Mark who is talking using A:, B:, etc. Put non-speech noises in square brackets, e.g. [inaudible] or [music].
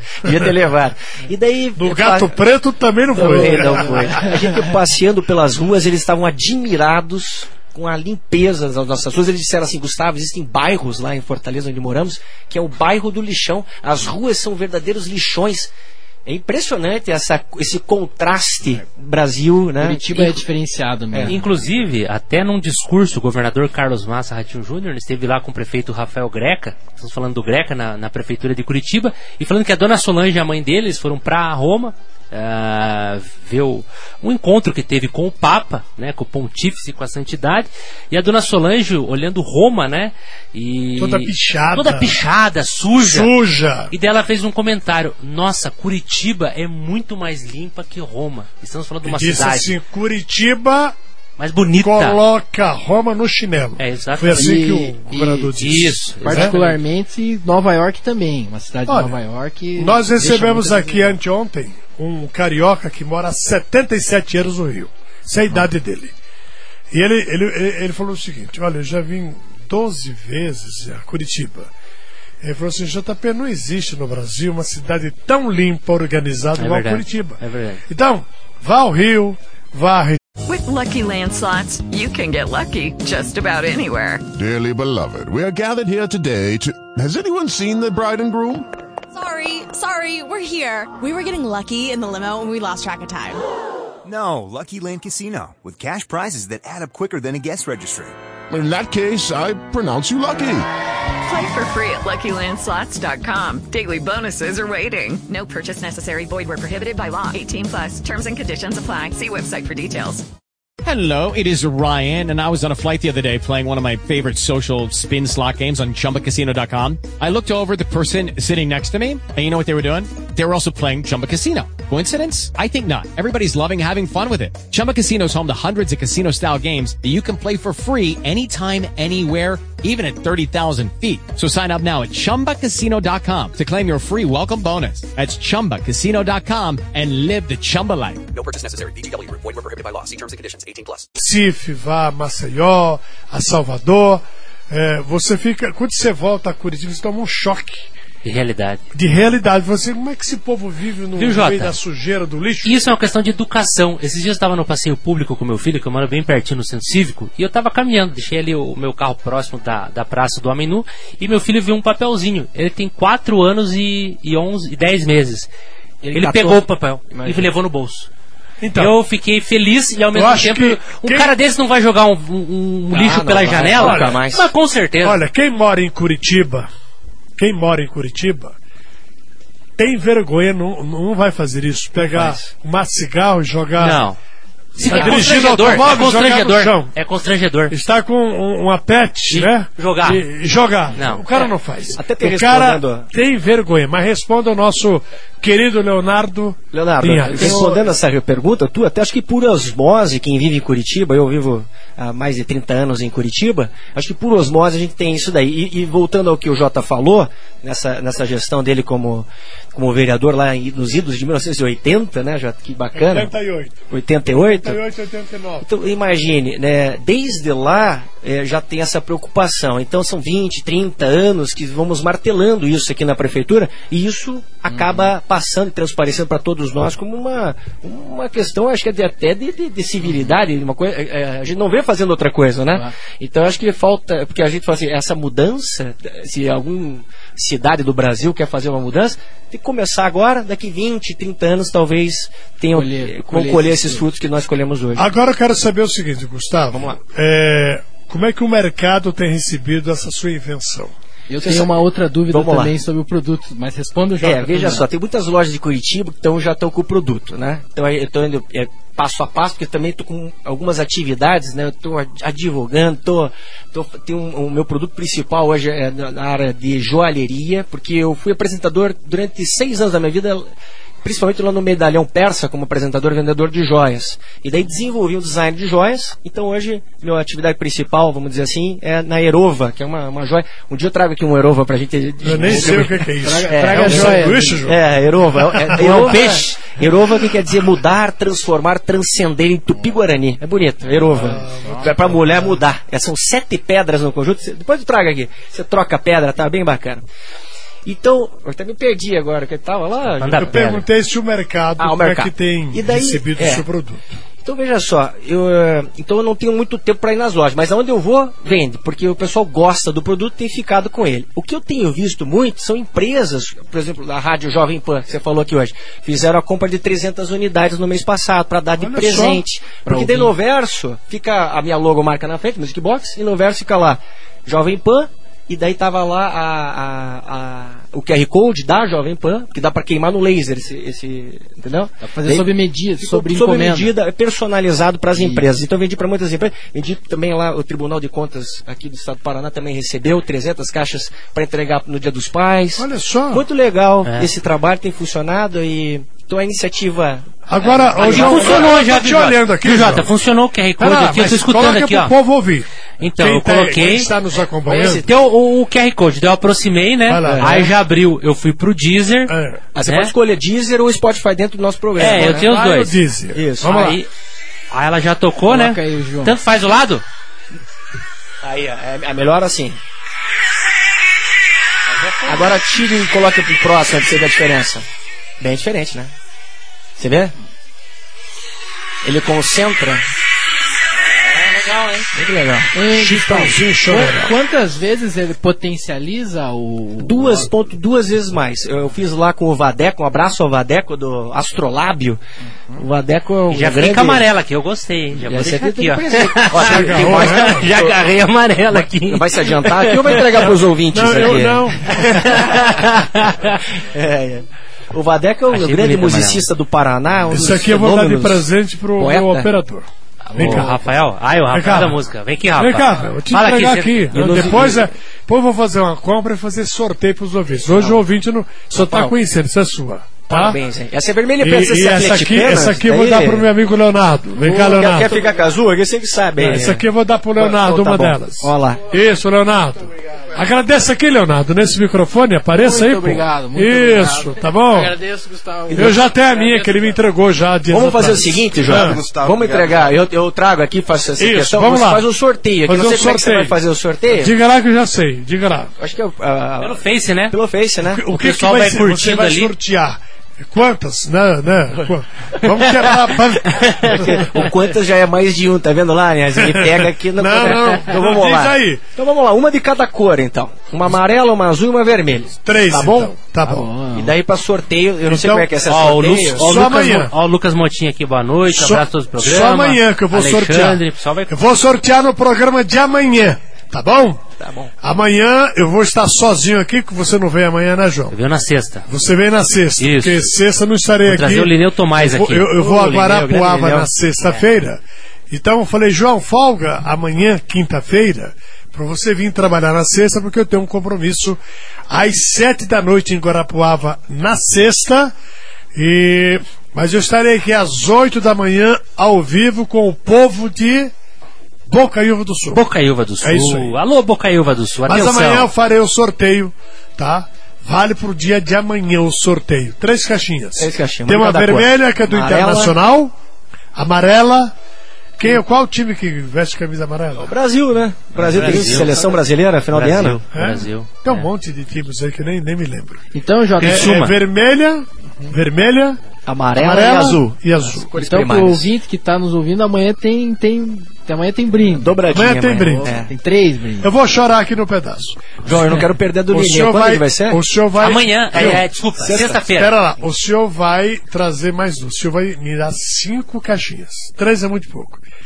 A: Podia ter levado. E daí.
B: No gato preto também não foi.
A: Também não foi. A gente passeando pelas ruas, eles estavam admirados com a limpeza das nossas ruas. Eles disseram assim, Gustavo, existem bairros lá em Fortaleza onde moramos, que é o bairro do lixão. As ruas são verdadeiros lixões. É impressionante essa, esse contraste Brasil, né?
C: Curitiba é diferenciado mesmo.
D: Inclusive, até num discurso, o governador Carlos Massa Ratinho Júnior esteve lá com o prefeito Rafael Greca, estamos falando do Greca na, na prefeitura de Curitiba, e falando que a dona Solange e a mãe dele eles foram para Roma ah, ver o, um encontro que teve com o Papa, né, com o Pontífice, com a Santidade, e a dona Solange olhando Roma, né, e
B: Toda pichada.
D: toda pichada, suja,
B: Suja.
D: e dela fez um comentário: Nossa, Curitiba é muito mais limpa que Roma. Estamos falando de uma
B: disse
D: cidade
B: assim, Curitiba
D: mais bonita.
B: coloca Roma no chinelo.
D: É, exatamente.
B: Foi assim que o governador
C: e-
B: disse.
D: Isso,
B: Né?
C: Particularmente Nova York também, uma cidade
B: Olha,
C: de Nova York.
B: Nós recebemos aqui anteontem um carioca que mora há 77 anos no Rio. Essa é a idade dele. E ele, ele, ele falou o seguinte: Olha, eu já vim 12 vezes a Curitiba. Ele falou assim: JP, não existe no Brasil uma cidade tão limpa, organizada
D: É
B: igual
D: verdade,
B: Curitiba.
D: é verdade.
B: Então, vá ao Rio, vá a
E: With Lucky Land slots, you can get lucky just about anywhere.
F: Dearly beloved, we are gathered here today to. Has anyone seen the bride and groom?
G: Sorry, sorry, we're here. We were getting lucky in the limo and we lost track of time.
H: No, Lucky Land Casino, with cash prizes that add up quicker than a guest registry.
F: In that case, I pronounce you lucky.
E: Play for free at LuckyLandSlots.com. Daily bonuses are waiting. No purchase necessary. Void where prohibited by law. 18 plus. Terms and conditions apply. See website for details.
I: Hello, it is Ryan, and I was on a flight the other day playing one of my favorite social spin slot games on ChumbaCasino.com. I looked over the person sitting next to me, and you know what they were doing? They were also playing Chumba Casino. Coincidence? I think not. Everybody's loving having fun with it. Chumba Casino is home to hundreds of casino-style games that you can play for free anytime, anywhere, even at 30,000 feet. So sign up now at ChumbaCasino.com to claim your free welcome bonus. That's ChumbaCasino.com and live the Chumba life.
J: No purchase necessary. Group. Void prohibited by law. See terms and conditions. 18 plus.
B: Recife, vá a Maceió, a Salvador. É, você fica. Quando você volta a Curitiba, você toma um choque
D: De realidade.
B: de realidade. Você, como é que esse povo vive no
D: Viu,
B: meio da sujeira, do lixo?
D: Isso é uma questão de educação. Esses dias eu estava no passeio público com meu filho, que eu moro bem pertinho no centro cívico, e eu estava caminhando, deixei ali o meu carro próximo da, da Praça do Homem Nu, e meu filho viu um papelzinho. Ele tem 4 anos e, e, 11, e 10 meses.
A: Ele
D: Ele,
A: catou.
D: pegou o papel
A: Imagina.
D: e levou no bolso.
B: Então.
D: eu fiquei feliz e ao mesmo tempo,
B: que
D: um
B: quem-
D: cara desse não vai jogar um, um- um
A: Ah,
D: lixo
A: não
D: pela
A: vai,
D: janela?
A: mais.
D: Mas com certeza.
B: Olha, quem mora em Curitiba, quem mora em Curitiba, tem vergonha, não, não vai fazer isso. Pegar um cigarro e jogar
D: Não. Sim,
B: Tá
D: é
B: dirigindo
D: constrangedor,
B: automóvel,
D: é
B: jogar no
D: constrangedor.
B: chão.
D: É constrangedor.
B: Está com um- uma pet, né?
D: jogar.
B: E, e jogar.
D: Não.
B: O cara
A: É.
B: não faz.
A: Até te
B: o cara
A: respondendo-
B: tem vergonha, mas responda o nosso querido Leonardo.
A: Leonardo,
B: Pinhales.
A: respondendo essa pergunta, tu até acho que por osmose, quem vive em Curitiba, eu vivo há mais de 30 anos em Curitiba, acho que por osmose a gente tem isso daí. E, e voltando ao que o Jota falou, nessa, nessa gestão dele como, como vereador lá em- nos idos de 1980, né, Jota? Que bacana.
B: 88.
A: 88?
B: 88, 89.
A: Então, imagine, né, desde lá eh, já tem essa preocupação. Então, são 20, 30 anos que vamos martelando isso aqui na prefeitura e isso acaba passando e transparecendo para todos nós como uma, uma questão, acho que é de- até de, de- de civilidade, uma coisa, eh, eh, a gente não vê fazendo outra coisa, né? Então, acho que falta, porque a gente fala assim, essa mudança, se alguma cidade do Brasil quer fazer uma mudança, tem que começar agora, daqui 20, 30 anos, talvez tenham,
C: Colher-
A: eh,
C: colher
A: colher
C: esses
A: esses frutos que nós colhemos hoje.
B: Agora eu quero saber o seguinte, Gustavo.
A: Vamos lá.
B: É, como é que o mercado tem recebido essa sua invenção?
C: Eu tenho uma outra dúvida
A: Vamos lá.
C: também sobre o produto, mas responda já.
A: É, veja só, tem muitas lojas de Curitiba que tão, já estão com o produto, né? Então eu estou indo é, passo a passo, porque também estou com algumas atividades, né? Eu estou advogando, tô, tô, tem um, o meu produto principal hoje é na área de joalheria, porque eu fui apresentador durante seis anos da minha vida, principalmente lá no Medalhão Persa, como apresentador e vendedor de joias. E daí desenvolvi um design de joias, então hoje minha atividade principal, vamos dizer assim, é na Erova, que é uma, uma joia. Um dia eu trago aqui um Erova pra gente...
B: Eu nem sei o que que é isso.
A: Traga,
B: Traga
A: é, um
B: joia.
A: sanduíche,
B: João?
A: É, Erova. É, [laughs] é,
B: É um peixe.
A: Erova que quer dizer mudar, transformar, transcender em tupi-guarani. É bonito, Erova. é pra mulher mudar. É, são sete pedras no conjunto. Depois tu traga aqui. Você troca a pedra, tá bem bacana. Então, eu até me perdi agora, que eu tava lá.
B: Eu perguntei se o mercado,
A: Ah, o
B: como
A: mercado.
B: é que tem
A: E daí-
B: recebido
A: é.
B: o seu produto.
A: Então veja só, eu, eh, então eu não tenho muito tempo para ir nas lojas, mas aonde eu vou, vende, porque o pessoal gosta do produto e tem ficado com ele. O que eu tenho visto muito são empresas, por exemplo, a Rádio Jovem Pan, que você falou aqui hoje, fizeram a compra de 300 unidades no mês passado para dar de
C: Olha
A: presente. Porque daí no verso fica a minha logomarca na frente, Music Box, e no verso fica lá Jovem Pan, e daí tava lá a, a- a- o QR Code da Jovem Pan, que dá para queimar no laser, esse, esse entendeu? Dá pra
C: fazer sob medida, sobre
A: sob medida, personalizado para as empresas. Então eu vendi para muitas empresas. Vendi também lá, o Tribunal de Contas aqui do Estado do Paraná também recebeu 300 caixas para entregar no Dia dos Pais.
B: Olha só.
A: Muito legal.
D: É.
A: Esse trabalho tem funcionado e então a iniciativa
B: Agora,
A: É,
D: funcionou
B: eu
D: já,
B: tô te
D: Jota?
B: olhando aqui,
D: Jota?
B: João.
D: Funcionou o QR Code aqui, eu tô
B: mas
D: escutando aqui, ó.
B: povo ouvir.
D: Então,
B: Quem
D: eu coloquei.
B: quem está nos acompanhando.
D: Esse, tem o, o QR Code, daí eu aproximei, né?
B: Lá.
D: aí
B: É.
D: já abriu, eu fui pro Deezer.
A: Ah, você
D: né?
A: pode escolher Deezer ou Spotify dentro do nosso programa.
D: É, eu
A: né?
D: tenho os dois.
B: Deezer.
A: Isso.
B: Vamos
D: aí,
B: lá.
D: aí ela já tocou,
C: Coloca
D: né?
C: aí, João.
D: Tanto faz o lado?
A: Aí, é, é melhor assim. Agora tire e coloque pro próximo pra você ver a diferença. Bem diferente, né? Você vê? Ele concentra. É legal, hein? Muito legal.
B: Chitãozinho chororó.
C: qu- Quantas vezes ele potencializa o.
A: Duas, ponto, duas vezes mais. Eu fiz lá com o Vadeco, um abraço ao Vadeco do Astrolábio. O Vadeco é um
D: Já
A: grande...
D: fica amarela aqui, eu gostei. hein? Já vou deixar
A: aqui [laughs]
D: ó.
A: tem
B: agarrou,
A: mais-
B: né?
D: Já agarrei amarela aqui.
A: Vai se adiantar aqui ou vai entregar pros ouvintes
B: Não, eu
A: aqui?
B: não. [laughs] [laughs]
A: É, é. O Vadeco é um
D: Achei
A: grande
D: bonito,
A: musicista do Paraná. Um
B: Isso aqui eu vou dar de presente pro
A: Poeta.
B: meu operador. Vem cá.
D: Rafael. Ai, o
B: Vem
D: Rafael
B: cá.
D: da música. Vem aqui, Rafa.
B: Vem cá, eu vou te
D: Fala
B: entregar aqui.
A: eu não-
B: Depois, é, depois eu vou fazer uma compra e fazer sorteio pros ouvintes. Hoje o ouvinte não, só tá
A: Rafael.
B: conhecendo, isso é sua. Tá?
A: Parabéns, hein? Essa é vermelha
B: E,
A: pensa
B: e essa aqui, essa aqui eu vou dar pro meu amigo Leonardo. Vem cá,
A: Quer,
B: Leonardo.
A: quer ficar com a azul? Aqui você que sabe. hein?
B: Essa aqui eu vou dar pro Leonardo,
A: Então tá
B: uma
A: bom.
B: delas.
A: Olha lá.
B: Isso, Leonardo. Agradeça aqui, Leonardo, nesse microfone, apareça
C: Muito
B: aí,
C: obrigado, muito
B: Isso,
C: obrigado.
B: tá bom?
C: Agradeço, Gustavo.
B: Eu já tenho a minha, que ele me entregou já. dias
A: Vamos fazer o
B: atrás.
A: seguinte,
B: Ah.
A: João. Vamos entregar. Eu, eu trago aqui, faço essa
B: Isso,
A: questão.
B: vamos lá.
A: faz um sorteio aqui.
B: Fazer
A: não
B: um
A: sei como é que você
B: sorteio.
A: vai fazer o sorteio.
B: Diga lá que eu já sei, diga lá.
A: Acho que é ah,
D: Pelo Face, né?
A: pelo Face, né?
B: O que, que
D: pessoal
B: vai,
D: vai
B: ser?
D: curtindo
B: Você vai
D: ali.
B: sortear? Quantas? Né, né? Qu- Vamos quebrar. [laughs]
A: o quantas já é mais de um, tá vendo lá, né? Ele pega aqui no
B: Não, não,
A: Então vamos
B: diz
A: lá.
B: aí.
A: Então vamos lá, uma de cada cor então. Uma amarela, uma azul e uma vermelha.
B: Três,
A: Tá bom?
B: então. Tá bom.
A: E daí pra sorteio, eu não sei
B: Então,
A: como é que é essa
D: Ó, o, Lu,
A: sorteio.
D: ó, o
B: Só
D: Lucas,
B: amanhã.
D: Mo- ó, o Lucas Motinha aqui, boa noite.
B: Só-
D: abraço a todos os programas.
B: Só amanhã que eu vou
D: Alexandre,
B: sortear.
D: vai...
B: Eu vou sortear no programa de amanhã. Tá bom?
A: Tá bom.
B: Amanhã eu vou estar sozinho aqui, que você não vem amanhã, né, João?
D: Eu venho na sexta.
B: Você vem na sexta,
D: Isso.
B: porque sexta eu não estarei
D: Vou
B: aqui.
D: trazer o Lineu Tomás
B: eu vou,
D: aqui.
B: Eu, eu vou a Guarapuava na sexta-feira. Então eu falei, João, folga amanhã, quinta-feira, para você vir trabalhar na sexta, porque eu tenho um compromisso às sete da noite em Guarapuava na sexta. E mas eu estarei aqui às oito da manhã ao vivo com o povo de Bocaiúva do Sul.
D: Bocaiúva do Sul.
B: É isso aí.
D: Alô, Bocaiúva do Sul.
B: Mas
D: Atenção.
B: amanhã eu farei o sorteio, tá? Vale pro dia de amanhã o sorteio. Três caixinhas.
A: Três caixinhas,
B: Tem
A: uma de
B: vermelha,
A: cor.
B: que é do
A: Amarela.
B: Internacional, amarela. Quem, qual o time que veste camisa amarela?
A: Brasil, né? Brasil, tem
D: Brasil.
A: seleção brasileira, final de
D: Brasil.
A: ano.
B: É?
D: Brasil.
B: Tem um monte de times aí que nem, nem me lembro.
C: Então, Jota,
B: É,
D: suma.
B: é vermelha, vermelha,
A: Amarela,
B: amarela
A: e azul.
B: e azul.
C: Então pro
A: primárias.
C: ouvinte que tá nos ouvindo, amanhã tem, tem, amanhã tem brinde.
A: Dobradinha.
B: Amanhã tem brinde.
A: É.
C: Tem três brindes.
B: Eu vou chorar aqui no pedaço.
A: João, eu não quero perder do
B: O
A: Lineu.
B: senhor
A: Quando
B: vai,
A: ele vai ser?
B: o senhor vai.
D: Amanhã, é, é, desculpa, sexta-feira.
B: Pera lá, o senhor vai trazer mais um. O senhor vai me dar cinco caixinhas. Três é muito pouco.